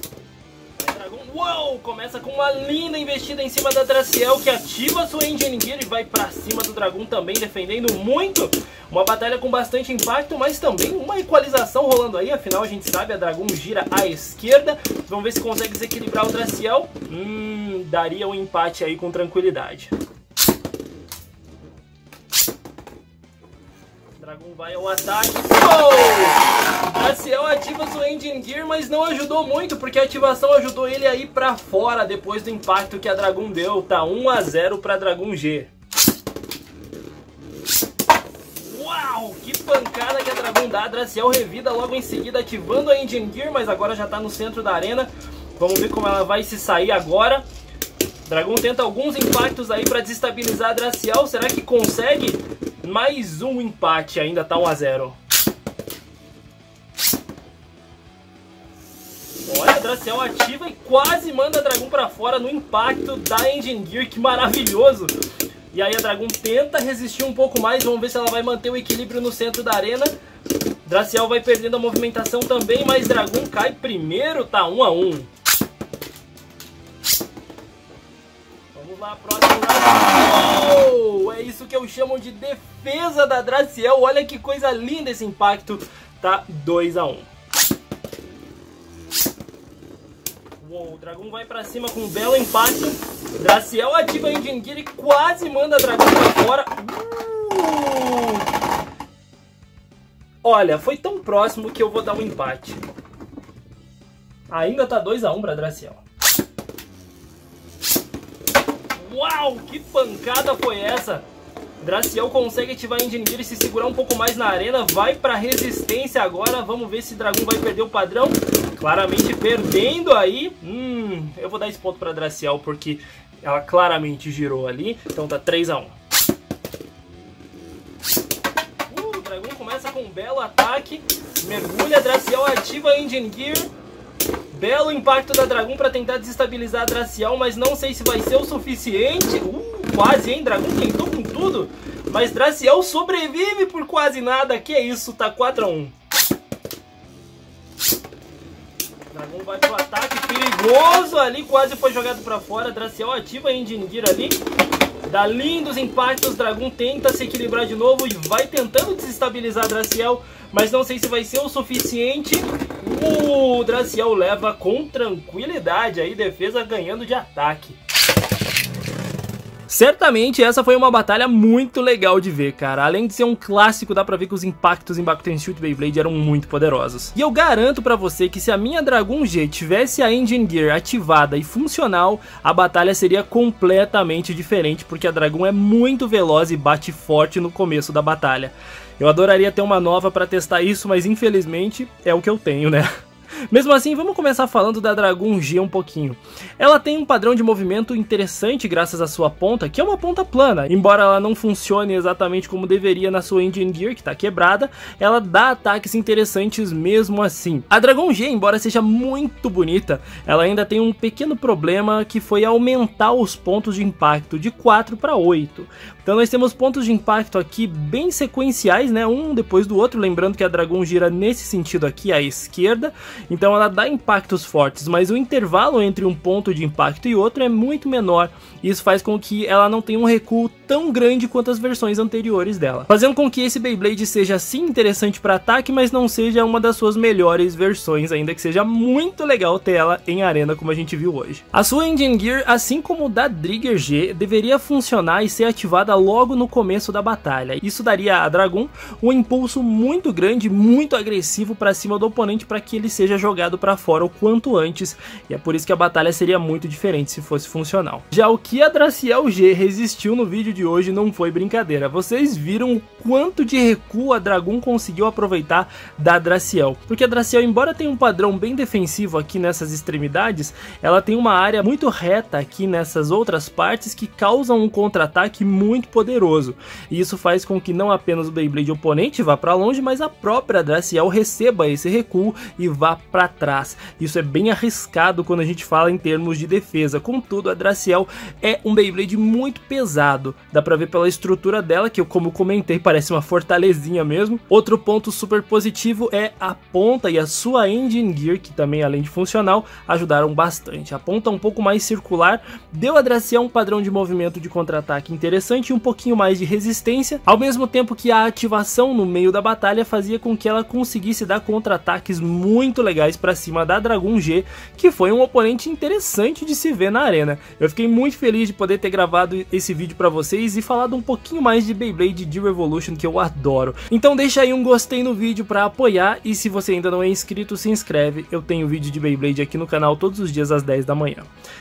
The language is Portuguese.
Uou! Começa com uma linda investida em cima da Draciel, que ativa sua Engine Gear e vai pra cima do Dragão também, defendendo muito. Uma batalha com bastante impacto, mas também uma equalização rolando aí. Afinal, a gente sabe, a Dragão gira à esquerda. Vamos ver se consegue desequilibrar o Draciel. Hum, daria um empate aí com tranquilidade. Dragon vai ao ataque. Oh! Graciel ativa sua Engine Gear, mas não ajudou muito, porque a ativação ajudou ele a ir pra fora depois do impacto que a Dragon deu. Tá 1 a 0 pra Dragon G. Uau! Que pancada que a Dragon dá. A Draciel revida logo em seguida, ativando a Engine Gear, mas agora já tá no centro da arena. Vamos ver como ela vai se sair agora. Dragon tenta alguns impactos aí para desestabilizar a Draciel. Será que consegue? Mais um empate, ainda tá 1 a 0. Olha, a Draciel ativa e quase manda a Dragon para fora no impacto da Engine Gear, que maravilhoso! E aí a Dragon tenta resistir um pouco mais, vamos ver se ela vai manter o equilíbrio no centro da arena. Draciel vai perdendo a movimentação também, mas Dragon cai primeiro, tá 1 a 1. Vamos lá, próximo round. Oh, é isso que eu chamo de defesa da Draciel. Olha que coisa linda esse impacto. Tá 2 a 1 Uou, o dragão vai pra cima com um belo empate. Draciel ativa a Engine Gear e quase manda a dragão pra fora. Uh! Olha, foi tão próximo que eu vou dar um empate. Ainda tá 2 a 1 pra Draciel. Uau, que pancada foi essa? Draciel consegue ativar Engine Gear e se segurar um pouco mais na arena. Vai para resistência agora. Vamos ver se Dragão vai perder o padrão. Claramente perdendo aí. Hum, eu vou dar esse ponto para Draciel porque ela claramente girou ali. Então tá 3 a 1 uh, O Dragão começa com um belo ataque. Mergulha, Draciel ativa Engine Gear. Belo impacto da Dragon para tentar desestabilizar a Dracial, mas não sei se vai ser o suficiente. Uh, quase, hein? Dragon tentou com tudo. Mas Dracial sobrevive por quase nada. Que é isso, tá 4 a 1 Dragon vai pro ataque perigoso ali, quase foi jogado para fora. Dracial ativa a Engine Gear ali. Dá lindos impactos, Dragon tenta se equilibrar de novo e vai tentando desestabilizar a Draciel, mas não sei se vai ser o suficiente. O Draciel leva com tranquilidade aí, defesa ganhando de ataque. Certamente essa foi uma batalha muito legal de ver, cara. Além de ser um clássico, dá pra ver que os impactos em Bakuten Shoot Beyblade eram muito poderosos. E eu garanto pra você que se a minha Dragon G tivesse a Engine Gear ativada e funcional, a batalha seria completamente diferente, porque a Dragon é muito veloz e bate forte no começo da batalha. Eu adoraria ter uma nova para testar isso, mas infelizmente é o que eu tenho, né? Mesmo assim, vamos começar falando da Dragon G um pouquinho. Ela tem um padrão de movimento interessante graças à sua ponta, que é uma ponta plana. Embora ela não funcione exatamente como deveria na sua Engine Gear, que está quebrada, ela dá ataques interessantes mesmo assim. A Dragon G, embora seja muito bonita, ela ainda tem um pequeno problema que foi aumentar os pontos de impacto de 4 para 8. Então nós temos pontos de impacto aqui bem sequenciais, né, um depois do outro, lembrando que a Dragon gira nesse sentido aqui à esquerda, então ela dá impactos fortes, mas o intervalo entre um ponto de impacto e outro é muito menor. Isso faz com que ela não tenha um recuo tão grande quanto as versões anteriores dela, fazendo com que esse Beyblade seja sim interessante para ataque, mas não seja uma das suas melhores versões, ainda que seja muito legal ter ela em arena como a gente viu hoje. A sua Engine Gear, assim como o da Drigger G, deveria funcionar e ser ativada logo no começo da batalha. Isso daria a Dragon um impulso muito grande, muito agressivo para cima do oponente para que ele seja jogado para fora o quanto antes, e é por isso que a batalha seria muito diferente se fosse funcional. Já o que a Draciel G resistiu no vídeo de hoje não foi brincadeira, vocês viram o quanto de recuo a Dragon conseguiu aproveitar da Draciel, porque a Draciel, embora tenha um padrão bem defensivo aqui nessas extremidades, ela tem uma área muito reta aqui nessas outras partes que causam um contra-ataque muito poderoso, e isso faz com que não apenas o Beyblade oponente vá para longe, mas a própria Draciel receba esse recuo e vá para trás. Isso é bem arriscado quando a gente fala em termos de defesa. Contudo, a Draciel é um Beyblade muito pesado. Dá para ver pela estrutura dela, que eu como comentei, parece uma fortalezinha mesmo. Outro ponto super positivo é a ponta e a sua Engine Gear, que também além de funcional, ajudaram bastante. A ponta um pouco mais circular deu a Draciel um padrão de movimento de contra-ataque interessante e um pouquinho mais de resistência, ao mesmo tempo que a ativação no meio da batalha fazia com que ela conseguisse dar contra-ataques muito legais para cima da Dragon G, que foi um oponente interessante de se ver na arena. Eu fiquei muito feliz de poder ter gravado esse vídeo para vocês e falado um pouquinho mais de Beyblade de Revolution que eu adoro. Então deixa aí um gostei no vídeo para apoiar e se você ainda não é inscrito, se inscreve. Eu tenho vídeo de Beyblade aqui no canal todos os dias às 10 da manhã.